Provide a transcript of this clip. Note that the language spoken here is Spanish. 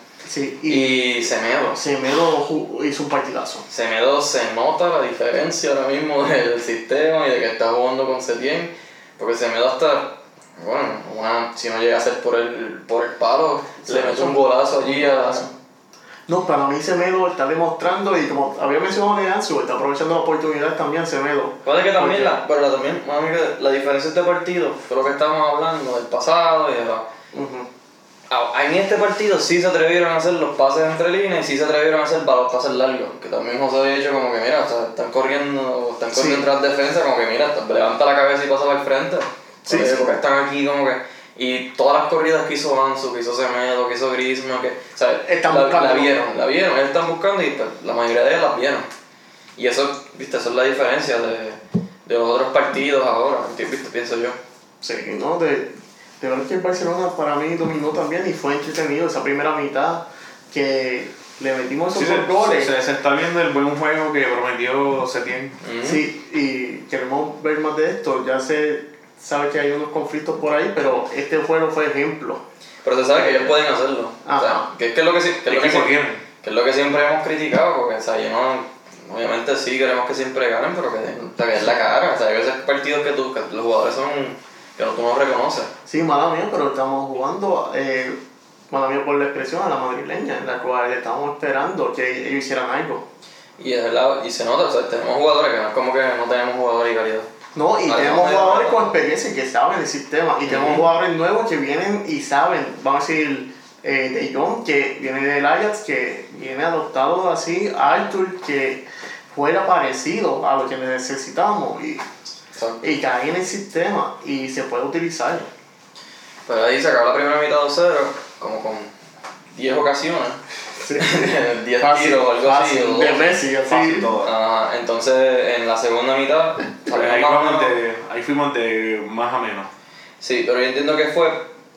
Sí, y, Y Semedo. Semedo ju- hizo un partidazo. Semedo se nota la diferencia ahora mismo del sistema y de que está jugando con Setien, porque Semedo hasta, bueno, una, si no llega a ser por el, por el palo, le mete un golazo allí a... No, para mí Semedo está demostrando, y como había mencionado de Ansu, está aprovechando la oportunidad también Semedo. Pasa que también, Ok. la, pero la, también mami, que la diferencia de este partido fue lo que estábamos hablando del pasado y de la... Ujú. Ah, En este partido sí se atrevieron a hacer los pases entre líneas y sí se atrevieron a hacer para los pases largos. Que también José había dicho como que mira, o sea, están corriendo, están Sí. corriendo tras defensa, como que mira, t- levanta la cabeza y pasa para el frente. Sí, Porque- sí. Porque están aquí como que. Y todas las corridas que hizo Ansu, que hizo Semedo, que hizo Griezmann, que. O sea, Están la, buscando. la vieron, la vieron, ellos están buscando y pues, la mayoría de ellas las vieron. Y eso, viste, eso es la diferencia de, de los otros partidos ahora, ¿viste? Pienso yo. Sí, ¿no? De, de verdad que el Barcelona para mí dominó también y fue entretenido esa primera mitad que le metimos Sí, esos se, dos goles. se- se está viendo el buen juego que prometió Setién. Ujú. Sí, y queremos ver más de esto. Ya se sabe que hay unos conflictos por ahí, pero este juego fue ejemplo. Pero se sabe que ellos pueden hacerlo. O sea, Ajá. que es que es lo que, sí- que es El lo que equipo sí- tiene. Que es lo que siempre hemos criticado, porque o sea, yo no, obviamente sí queremos que siempre ganen, pero que también es la cara. O sea, hay veces partidos que, tú, que los jugadores son que no, tú no reconoces. Sí, mala mía, pero estamos jugando, eh, mala mía por la expresión, a la madrileña, en la cual estamos esperando que ellos hicieran algo. Y, es la- y se nota, o sea, tenemos jugadores que no es como que no tenemos jugadores de calidad. No, y Ah, tenemos no, no, jugadores no. con experiencia y que saben el sistema. Y tenemos Ujú. jugadores nuevos que vienen y saben. Vamos a decir, eh, De Jong, que viene del Ajax, que viene adoptado así. Arthur, que juega parecido a lo que necesitamos. Y, Exacto. y cae en el sistema y se puede utilizar. Pero ahí se acabó la primera mitad 2-0, como con 10 ocasiones, 10 tiros o algo así. o de dos. Messi, así. Fácil todo. Ah, entonces en la segunda mitad Pero salimos ahí, más o menos- fuimos de, ahí fuimos de más a menos. Sí, pero yo entiendo que fue